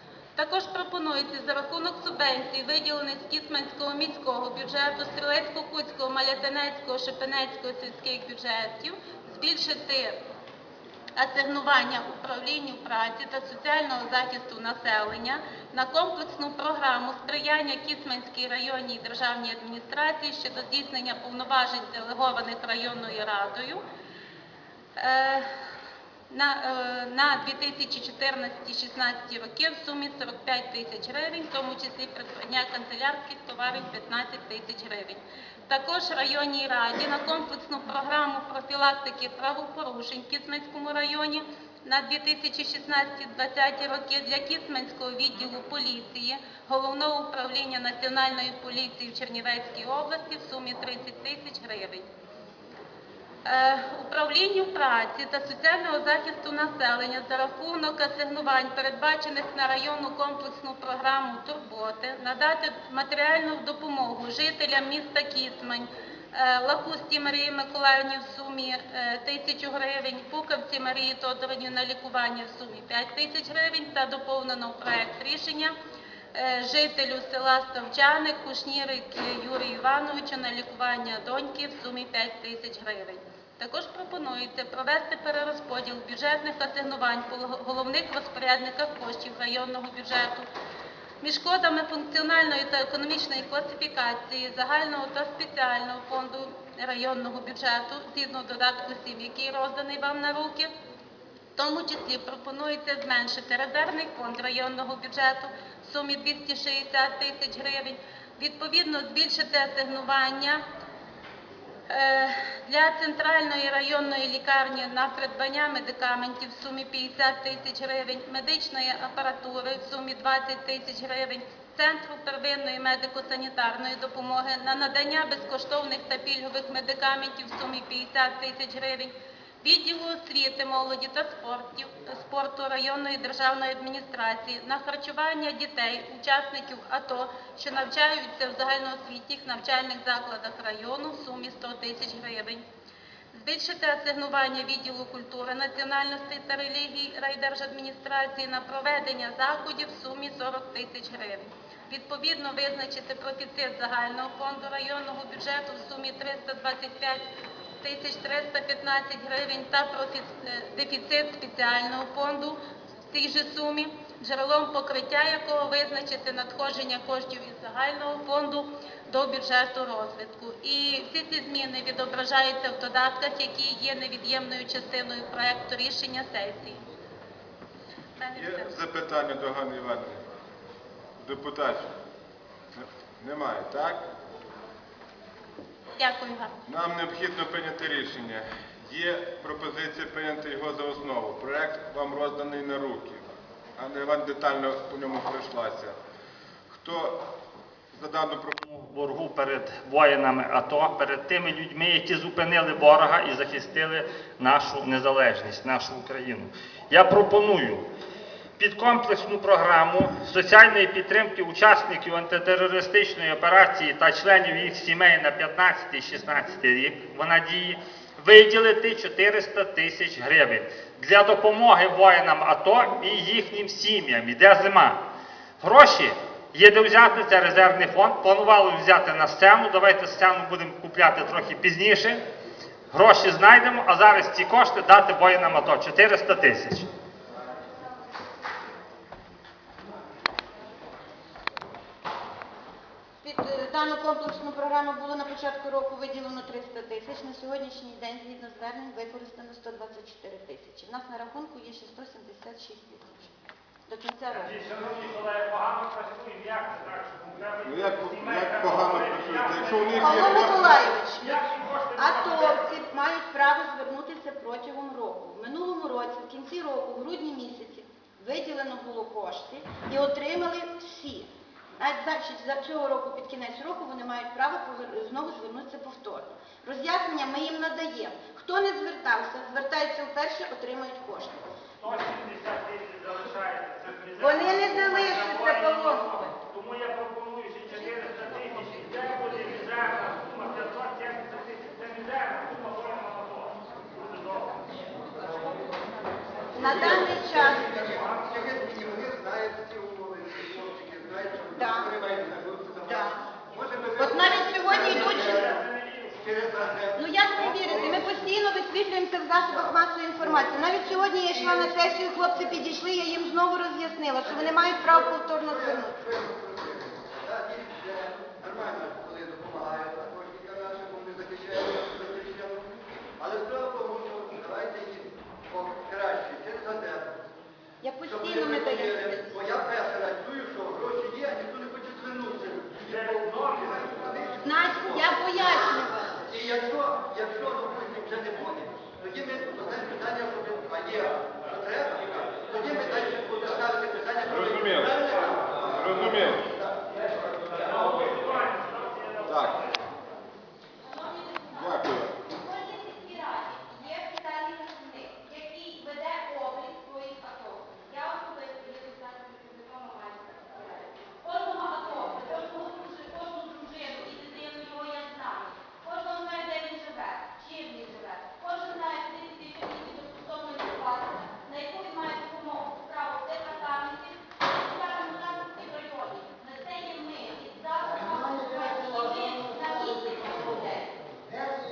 Також пропонується за рахунок субвенцій, виділених з Кісманського міського бюджету, Стрілецько-Кутського, Малятинецького, Шепенецького сільських бюджетів, збільшити асигнування управлінню праці та соціального захисту населення на комплексну програму сприяння Кіцманській районній державній адміністрації щодо здійснення повноважень, делегованих районною радою е, на, е, на 2014-16 роки в сумі 45 тисяч гривень, в тому числі придбання канцелярських товарів 15 тисяч гривень. Також районній раді на комплексну програму профілактики правопорушень в Кіцманському районі на 2016-2020 роки для Кіцманського відділу поліції Головного управління Національної поліції в Чернівецькій області в сумі 30 тисяч гривень. Е, Управлінню праці та соціального захисту населення за рахунок асигнувань, передбачених на районну комплексну програму турботи, надати матеріальну допомогу жителям міста Кісмань, е, Лакусті Марії Миколаївні в сумі е, тисячу гривень, Пукавці Марії Тодорівні на лікування в сумі 5 тисяч гривень та доповнено проект рішення жителю села Ставчани Кушнірик Юрію Івановичу на лікування доньки в сумі 5 тисяч гривень. Також пропонується провести перерозподіл бюджетних асигнувань по головних розпорядниках коштів районного бюджету між кодами функціональної та економічної класифікації загального та спеціального фонду районного бюджету згідно додатку 7, який розданий вам на руки. В тому числі пропонується зменшити резервний фонд районного бюджету в сумі 260 тисяч гривень, відповідно збільшити асигнування для центральної районної лікарні на придбання медикаментів в сумі 50 тисяч гривень, медичної апаратури в сумі 20 тисяч гривень, Центру первинної медико-санітарної допомоги на надання безкоштовних та пільгових медикаментів в сумі 50 тисяч гривень, відділу освіти, молоді та спорту районної державної адміністрації на харчування дітей, учасників АТО, що навчаються в загальноосвітніх навчальних закладах району в сумі 100 тисяч гривень. Збільшити асигнування відділу культури, національностей та релігій райдержадміністрації на проведення заходів в сумі 40 тисяч гривень. Відповідно визначити профіцит загального фонду районного бюджету в сумі 325 тисяч 315 гривень та е, дефіцит спеціального фонду в цій же сумі, джерелом покриття якого визначити надходження коштів із загального фонду до бюджету розвитку. І всі ці зміни відображаються в додатках, які є невід'ємною частиною проекту рішення сесії. Є запитання до Ганни Івановни? Депутатів? Не- Немає, так? Дякую, Ганна. Нам необхідно прийняти рішення. Є пропозиція прийняти його за основу. Проект вам розданий на руки. Анна Іван детально по ньому пройшлася. Хто за дану пропозицію? боргу перед воїнами АТО, перед тими людьми, які зупинили ворога і захистили нашу незалежність, нашу Україну. Я пропоную під комплексну програму соціальної підтримки учасників антитерористичної операції та членів їх сімей на 15-16 рік, вона діє, виділити 400 тисяч гривень для допомоги воїнам АТО і їхнім сім'ям. Іде зима. Гроші є де взяти, це резервний фонд. Планували взяти на сцену. Давайте сцену будемо купляти трохи пізніше. Гроші знайдемо, а зараз ці кошти дати воїнам АТО 400 тисяч. Під е, дану комплексну програму було на початку року виділено 300 тисяч. На сьогоднішній день, згідно звернень, використано 124 тисячі. У нас на рахунку є ще 176 тисяч. До кінця року. Шановні колеги, погано працюємо, як це так, що. Ну як, як погано працюєте? Якщо у них є Павло кошти атовці мають право звернутися протягом року. В минулому році, в кінці року, в грудні місяці, виділено було кошти і отримали всі. Навіть за- за цього року, під кінець року, вони мають право знову звернутися повторно. Роз'яснення ми їм надаємо. Хто не звертався, звертається вперше, отримають кошти. 170 тисяч залишається. Це Вони не залишаться, Павло. Тому я пропоную ще 400 тисяч. Це буде мізерна сума, 570 тисяч. Це мізерна сума АТО. Буде добре. На даний час І вони знають ці умови, ці хлопчики знають, що Да. вони мають звернутися. Да. Може, ми От навіть сьогодні йдучи. через газету. Ну як не вірити? Ми постійно висвітлюємося в засобах масової інформації. Навіть сьогодні я йшла на сесію, хлопці підійшли, я їм знову роз'яснила, що вони мають право повторно звернутися. Я постійно не даю. Бо я перший раз що гроші є, а ніхто не хоче звернутися. Значить, я пояснювала. І якщо, якщо, вже не буде, тоді ми поставимо питання, а є, що треба, тоді ми далі будемо ставити питання, про Розуміло. Зрозуміло. Так. Дякую. кожній сільській раді є спеціальний працівник, який веде облік своїх атовців. Я особисто є спеціальним працівником Романської сільської ради. Кожного атовця, кожного дружи- кожну дружину і дитину його я знаю. Кожного знає, де він живе, чим він живе. Кожен знає, куди піти, що він безкоштовно відплатиться, на яку він має допомогу справу в департаменті, скажімо так, в цій районі. На це є ми. І завтра і ми на місці цих людей.